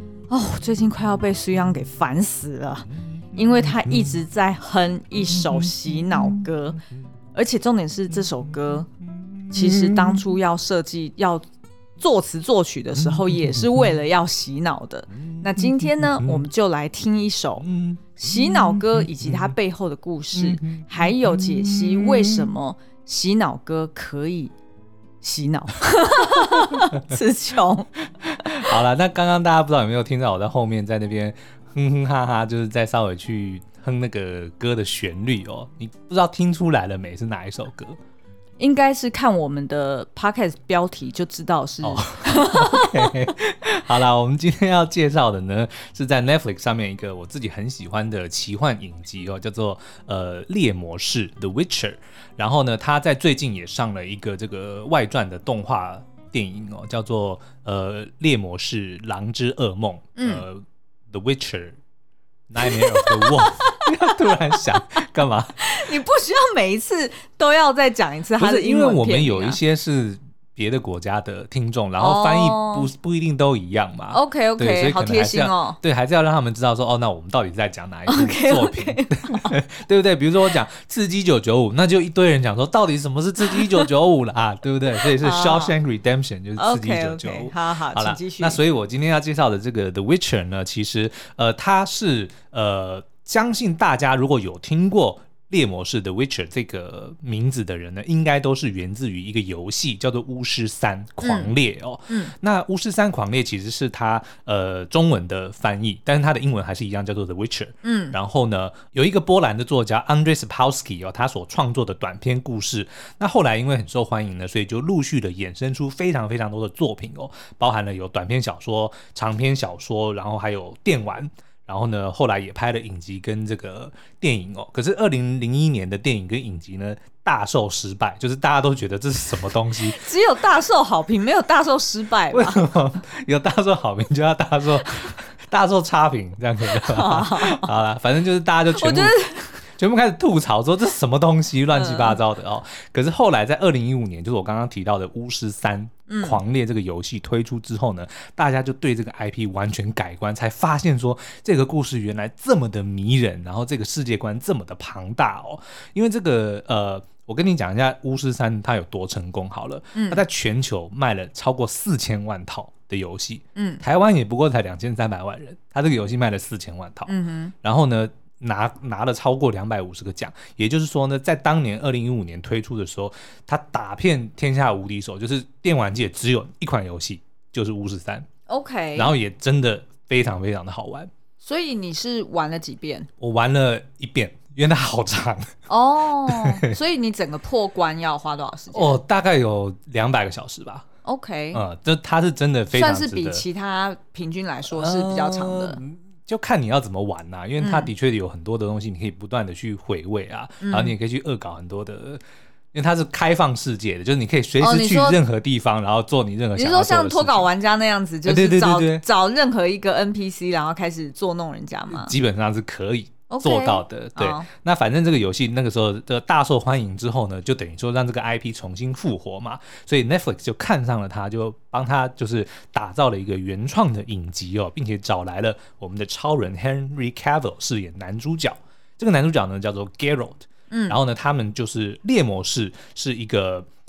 哦，最近快要被苏央给烦死了，因为他一直在哼一首洗脑歌，而且重点是这首歌其实当初要设计要。作词作曲的时候也是为了要洗脑的。那今天呢，我们就来听一首洗脑嗯歌以及它背后的故事，还有解析嗯为什么洗脑歌可以洗脑。 词穷， 好了，那刚刚大家不知道有没有听到我在后面在那边 哼哼哈哈，就是在稍微去哼那个歌的旋律哦。你不知道听出来了没？是哪一首歌？应该是看我们的 podcast 标题就知道是。哦 OK，好 啦，我们今天要介绍的呢，是在 Netflix 上面一个我自己很喜欢的奇幻影集哦，叫做呃《猎魔士》The Witcher。然后呢，它在最近也上了一个这个外传的动画电影哦，叫做呃《猎魔士：狼之噩梦》嗯呃《The Witcher Nightmare of the Wolf》。突 然想干嘛？你不需要每一次都要再讲一次不它的是因英为文我片们名有啊一些是别的国家的听众，然后翻译不、哦不一定都一样嘛。 OK 对，所 OK，以可好能贴还是心要、哦。对，还是要让他们知道说，哦，那我们到底在讲哪一部 OK，OK 作品 对不对？比如说我讲《刺激一九九五》，那就一堆人讲说，到底什么是《刺激一九九五》了啊？对不对？ 所以是《哦 Shawshank Redemption》就是《刺激一 OK 九九五 OK，》。好好，好请了继，续。那所以我今天要介绍的这个《The Witcher》呢，其实呃，它是呃，相信大家如果有听过。猎魔士的 Witcher 这个名字的人呢，应该都是源自于一个游戏，叫做《巫师三狂猎》哦。嗯嗯那《巫师三狂猎》其实是它呃中文的翻译，但是它的英文还是一样叫做 The Witcher。嗯然后呢，有一个波兰的作家 Andrzej s p a l s k i 哦，他所创作的短篇故事，那后来因为很受欢迎呢，所以就陆续的衍生出非常非常多的作品哦，包含了有短篇小说、长篇小说，然后还有电玩。然后呢，后来也拍了影集跟这个电影哦。可是二零零一年的电影跟影集呢，大受失败，就是大家都觉得这是什么东西，只有大受好评，没有大受失败为吧？什么有大受好评就要大受 大受差评？这样可以吗？好了，反正就是大家就哦全我部觉得全部开始吐槽说这是什么东西，乱七八糟的哦。嗯可是后来在二零一五年，就是我刚刚提到的《巫师三》嗯狂猎这个游戏推出之后呢，大家就对这个 IP 完全改观，才发现说这个故事原来这么的迷人，然后这个世界观这么的庞大哦。因为这个呃。我跟你讲一下《巫师三》它有多成功好了，嗯它在全球卖了超过四千万套的游戏，嗯台湾也不过才两千三百万人，它这个游戏卖了四千万套，嗯哼，然后呢拿拿了超过两百五十个奖，也就是说呢，在当年二零一五年推出的时候，它打遍天下无敌手，就是电玩界只有一款游戏就是《巫师三》， OK，然后也真的非常非常的好玩，所以你是玩了几遍我玩了一遍。因为它好长 哦所以你整个破关要花多少时间、哦，大概有两百个小时吧， o k 嗯，这它是真的非常算值是比得。其他平均来说是比较长的。嗯呃就看你要怎么玩呐、因为它的确有很多的东西，你可以不断的去回味啊，然嗯后你也可以去恶搞很多的，因为它是开放世界的，就是你可以随哦时你去说任何地方，然后做你任何你想是要说做像的脱事稿情。玩家那样子，就哎对是对找、对对找任何一个 NPC，然后开始捉弄人家吗？基本上是可以嗯 OK 做到的对好，那反正这个游戏那个时候的大受欢迎之后呢，就等于说让这个 IP 重新复活嘛，所以 Netflix 就看上了它，就帮它就是打造了一个原创的影集哦，并且找来了我们的超人 Henry Cavill 饰演男主角。这个男主角呢叫做 Geralt，嗯，然后呢，他们就是猎魔士是一个